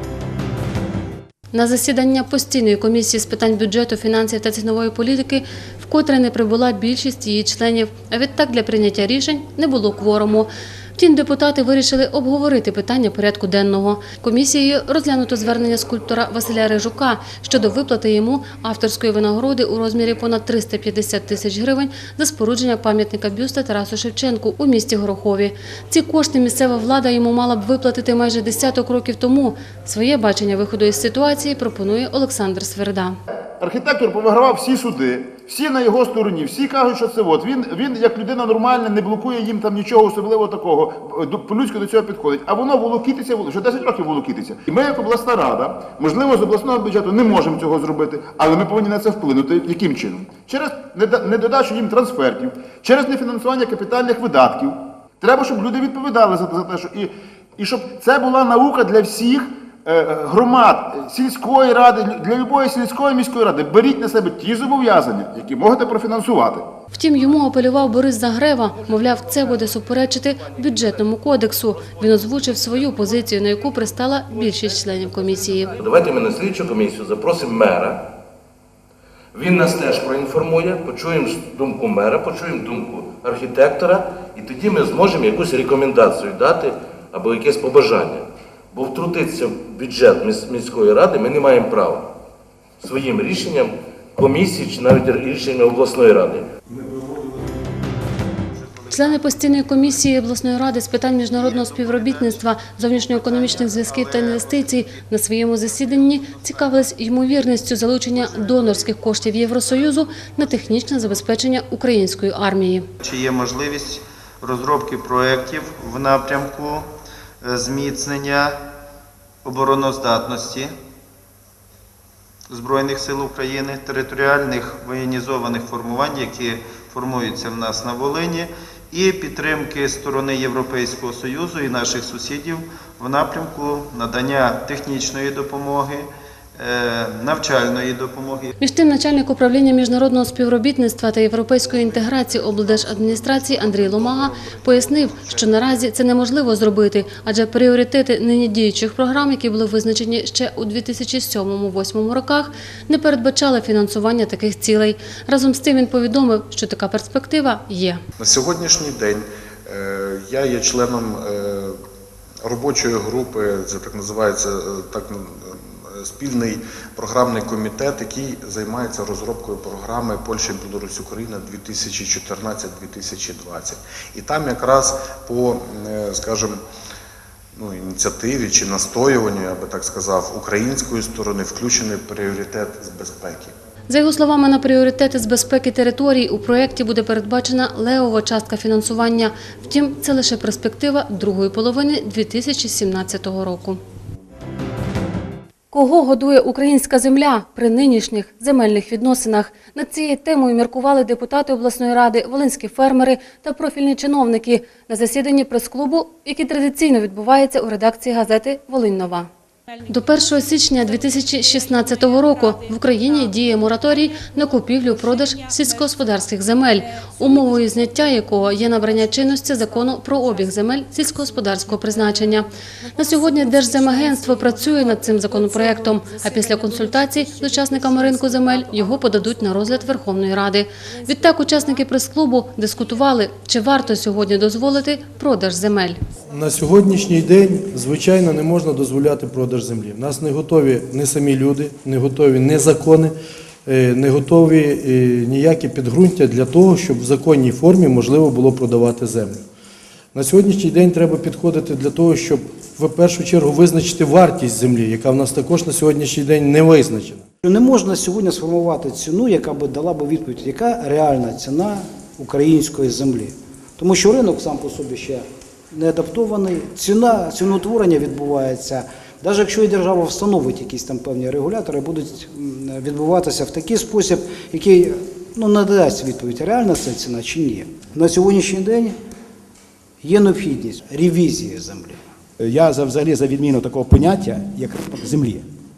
На засідання постійної комісії з питань бюджету, фінансів та цінової політики вкотре не прибула більшість її членів. А відтак для прийняття рішень не було кворуму. Втім, депутати вирішили обговорити питання порядку денного. Комісією розглянуто звернення скульптора Василя Рижука щодо виплати йому авторської винагороди у розмірі понад 350 тисяч гривень за спорудження пам'ятника бюста Тарасу Шевченку у місті Горохові. Ці кошти місцева влада йому мала б виплатити майже десяток років тому. Своє бачення виходу із ситуації пропонує Олександр Сверда. Архітектор повигравав всі суди, всі на його стороні, всі кажуть, що це от. Він, він як людина нормальна, не блокує їм там нічого особливого такого. До- По-людськи до цього підходить. А воно волокітиться, вже 10 років волокітиться. І ми, як обласна рада, можливо, з обласного бюджету не можемо цього зробити, але ми повинні на це вплинути. Яким чином? Через недодачу їм трансфертів, через нефінансування капітальних видатків. Треба, щоб люди відповідали за, те, що і, і щоб це була наука для всіх е, е, громад, е, сільської ради, для любої сільської міської ради. Беріть на себе ті зобов'язання, які можете профінансувати. Втім, йому апелював Борис Загрева. Мовляв, це буде суперечити бюджетному кодексу. Він озвучив свою позицію, на яку пристала більшість членів комісії. Давайте ми на слідчу комісію запросимо мера. Він нас теж проінформує, почуємо думку мера, почуємо думку архітектора, і тоді ми зможемо якусь рекомендацію дати або якесь побажання. Бо втрутитися в бюджет міської ради ми не маємо права своїм рішенням комісії чи навіть рішенням обласної ради. Члени постійної комісії обласної ради з питань міжнародного співробітництва, зовнішньоекономічних зв'язків та інвестицій на своєму засіданні цікавились ймовірністю залучення донорських коштів Євросоюзу на технічне забезпечення української армії. Чи є можливість розробки проєктів в напрямку зміцнення обороноздатності Збройних сил України, територіальних воєнізованих формувань, які формуються в нас на Волині, і підтримки сторони Європейського Союзу і наших сусідів в напрямку надання технічної допомоги, навчальної допомоги. Між тим, начальник управління міжнародного співробітництва та європейської інтеграції облдержадміністрації Андрій Ломага пояснив, що наразі це неможливо зробити, адже пріоритети нині діючих програм, які були визначені ще у 2007-2008 роках, не передбачали фінансування таких цілей. Разом з тим він повідомив, що така перспектива є. На сьогоднішній день е, я є членом е, робочої групи, це так називається е, так е, спільний програмний комітет, який займається розробкою програми Польща, Білорусь, Україна 2014-2020. І там якраз по, е, скажімо, ну, ініціативі чи настоюванню, я би так сказав, української сторони включений пріоритет з безпеки. За його словами, на пріоритети з безпеки територій у проєкті буде передбачена левова частка фінансування. Втім, це лише перспектива другої половини 2017 року. Кого годує українська земля при нинішніх земельних відносинах? Над цією темою міркували депутати обласної ради, волинські фермери та профільні чиновники на засіданні прес-клубу, який традиційно відбувається у редакції газети Волинь Нова. До 1 січня 2016 року в Україні діє мораторій на купівлю-продаж сільськогосподарських земель, умовою зняття якого є набрання чинності закону про обіг земель сільськогосподарського призначення. На сьогодні Держземагентство працює над цим законопроектом, а після консультацій з учасниками ринку земель його подадуть на розгляд Верховної Ради. Відтак учасники прес-клубу дискутували, чи варто сьогодні дозволити продаж земель. На сьогоднішній день, звичайно, не можна дозволяти продаж землі. У нас не готові не самі люди, не готові не закони, е, не готові е, ніякі підґрунтя для того, щоб в законній формі можливо було продавати землю. На сьогоднішній день треба підходити для того, щоб в першу чергу визначити вартість землі, яка в нас також на сьогоднішній день не визначена. Не можна сьогодні сформувати ціну, яка би дала би відповідь, яка реальна ціна української землі. Тому що ринок сам по собі ще не адаптований, ціна, ціноутворення відбувається. Навіть якщо і держава встановить якісь там певні регулятори, будуть відбуватися в такий спосіб, який ну, дасть відповідь, реальна це ціна чи ні. На сьогоднішній день є необхідність ревізії землі. Я за взагалі за відміну такого поняття, як ринок землі,